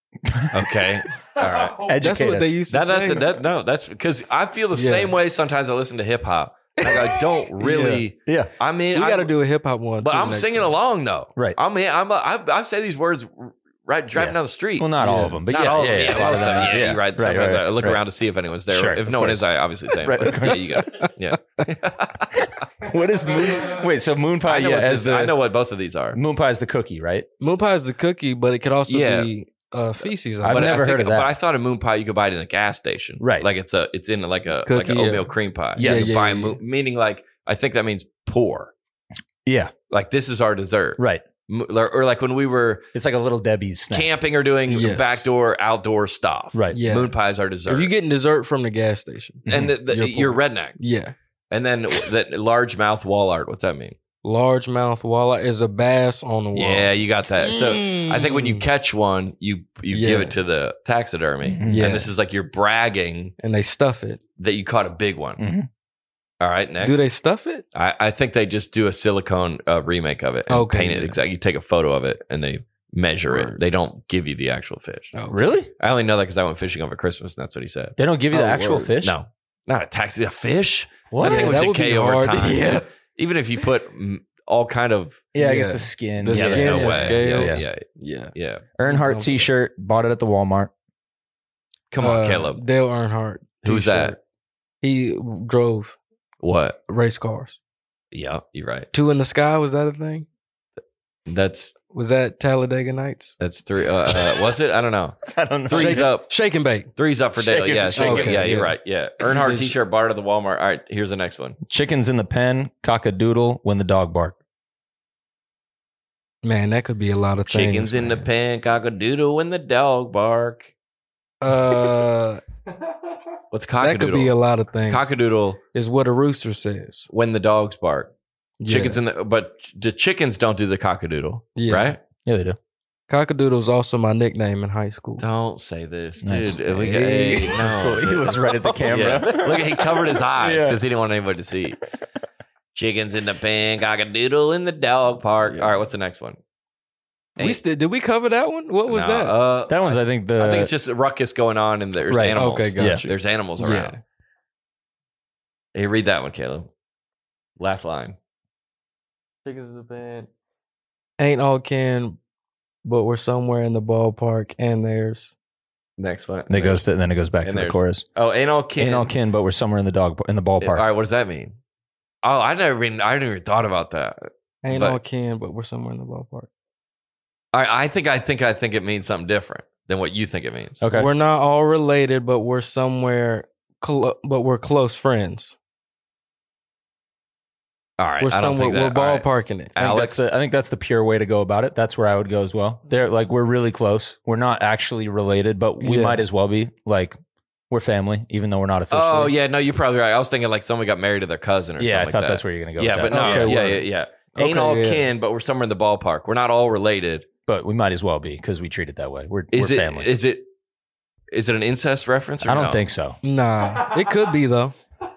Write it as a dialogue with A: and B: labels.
A: okay. All right.
B: Oh,
C: That's what they used to
A: That,
C: say.
A: that's a, that, no, that's because I feel the
C: Yeah.
A: same way sometimes I listen to hip hop. Like I don't really.
D: Yeah.
A: I mean,
C: we
A: I-
C: got to do a hip hop one.
A: But
C: too
A: I'm
C: next
A: singing
C: time.
A: along though.
D: Right.
A: I mean, I'm. A, I, I say these words right driving
D: Yeah.
A: down the street.
D: Well, not all of them, but
A: Not
D: yeah,
A: all of
D: yeah,
A: them.
D: yeah,
A: Yeah, a lot of stuff. Yeah,
D: yeah,
A: you're right.
D: right,
A: Sometimes
D: right,
A: I look
D: right.
A: around to see if anyone's there.
D: Sure,
A: if
D: of
A: no one
D: course.
A: is, I obviously say. it,
D: Right,
A: but
D: of
A: yeah,
D: course.
A: you got it. Yeah.
D: What is moon? Wait, so moon pie?
A: I know
D: Yeah,
A: what
D: as
A: this-
D: the
A: I know what both of these are.
D: moon pie is the cookie, right?
C: Moon pie is the cookie, but it could also
A: Yeah.
C: be uh, feces.
D: I've
A: I
D: never
A: think-
D: heard of that.
A: But I thought a moon pie you could buy it in a gas station.
D: Right. uh,
A: Like it's a it's in like a like
C: Cookie,
A: an
C: yeah.
A: oatmeal cream pie.
C: Yeah,
A: You
C: yeah,
A: buy
C: yeah,
A: moon,
C: yeah.
A: meaning like I think that means poor.
D: Yeah.
A: Like this is our dessert.
D: Right.
A: M- Or, or like when we were
D: It's like a little Debbie's snack.
A: camping or doing
C: Yes.
A: backdoor outdoor stuff.
D: Right.
C: Yeah.
A: Moon pie is our dessert.
C: If you're getting dessert from the gas station,
A: and the, the,
C: Mm-hmm. You're
A: you're,
C: poor.
A: redneck.
C: yeah,
A: And then that large mouth wall art. What's that mean?
C: largemouth walleye is a bass on the wall.
A: Yeah, you got that. So I think when you
C: Mm.
A: catch one, you you
C: Yeah. Mm-hmm.
A: give it to the taxidermy.
D: Mhm.
C: Yeah.
A: And this is like you're bragging
C: and they stuff it.
A: that you caught a big one.
D: Mhm.
A: All right, next.
C: Mm-hmm. Do they stuff it?
A: I, I think they just do a silicone uh, remake of it and
C: Okay,
A: paint it
C: yeah.
A: exactly. You take a photo of it and they measure
C: Word.
A: it. They don't give you the actual fish.
C: Oh,
D: Really?
A: I only know that because I went fishing over Christmas and that's what he said.
D: They don't give you the
C: Oh,
D: actual
C: word.
D: fish?
A: No, not a taxi, a fish. That
D: What?
A: thing
C: Yeah,
A: would
C: that would be
A: decay over
C: hard.
A: time.
C: Yeah.
A: Even if you put mm, all kind of
D: Yeah, I guess
C: Yeah.
D: the skin.
C: The
A: yeah,
D: there's
A: there's no
C: skin, the
A: way. Yeah,
C: scales.
A: yeah,
C: Yeah.
A: yeah.
D: Earnhardt
C: Okay.
D: T-shirt. Bought it at the Walmart.
A: Come on,
C: Uh,
A: Caleb.
C: Dale Earnhardt.
A: Who's
C: t-shirt.
A: that?
C: He drove
A: What?
C: race cars.
A: Yeah, you're right.
C: Two in the sky was that a thing?
A: That's
C: Was that Talladega Nights?
A: that's three. Uh, uh, was it? I don't know.
D: I don't know.
A: Three's
C: Shake-
A: up.
C: Shake and bake.
A: Three's up for Dale.
D: Shake it,
A: Yeah,
D: shake
A: shake
C: it.
A: it. yeah, you're
C: Yeah.
A: right. Yeah, Earnhardt T-shirt, bar to the Walmart. All right, here's the next one.
D: Chickens in the pen. Cock a doodle when the dog barked.
C: Man, that could be a lot of
A: Chickens
C: things.
A: in the pen, cock a doodle when the dog bark.
C: the uh
A: What's
C: that could be a
A: cockadoodle?
C: lot of things.
A: Cockadoodle
C: is what a rooster says.
A: when the dogs bark.
C: Yeah.
A: Chickens in the but the chickens don't do the cockadoodle,
C: Yeah.
A: right?
D: Yeah, they do.
C: Cockadoodle is also my nickname in high school.
A: Don't say this,
D: Nice.
A: dude. We got,
C: Hey.
A: hey, no.
D: He looks right at the camera.
A: Yeah. Look, he covered his eyes
D: Yeah.
A: because he didn't want anybody to see. Chickens in the pen, cockadoodle in the dog park. All right, what's the next one?
C: We st- did we cover that one? What was
A: No,
C: that?
A: Uh,
D: That one's, I think, the.
A: I think it's just a ruckus going on, and there's
D: Right,
A: animals.
C: okay, gotcha.
A: There's animals
C: Yeah.
A: around. Hey, read that one, Caleb. Last line. Chickens in the pen.
C: Ain't all kin, but we're somewhere in the ballpark, and there's
A: Next line.
D: and it goes to, and then it goes back
A: And
D: to the
A: there's-
D: chorus.
A: Oh, ain't all kin.
D: Ain't all kin, but we're somewhere in the dog in the ballpark.
A: All right, what does that mean? Oh, I never even I never even thought about that.
C: ain't
A: But-
C: all kin, but we're somewhere in the ballpark.
A: All right, I think I think I think it means something different than what you think it means.
D: Okay.
C: We're not all related, but we're somewhere, clo- but we're close friends.
A: All right,
C: we're
A: I don't
C: somewhere,
A: think
C: we're
A: that- all right.
C: ballparking it.
D: I think
A: Alex,
D: that's the, I think that's the pure way to go about it. That's where I would go as well. They're like we're really close. We're not actually related, but we
C: Yeah.
D: might as well be. Like we're family, even though we're not officially.
A: Oh yeah, no, you're probably right. I was thinking like someone got married to their cousin or
D: yeah. I
A: something
D: thought
A: like that.
D: that's where you're gonna go.
A: yeah, but
D: with that.
A: no,
C: Okay,
A: yeah, yeah,
C: word.
A: yeah.
C: Okay,
A: Ain't all
C: yeah.
A: kin, but we're somewhere in the ballpark. We're not all related.
D: but we might as well be because we treat it that way. We're,
A: Is
D: we're
A: it?
D: family.
A: Is it? Is it an incest reference? Or
D: I don't
A: no?
D: think so.
C: Nah, it could be though.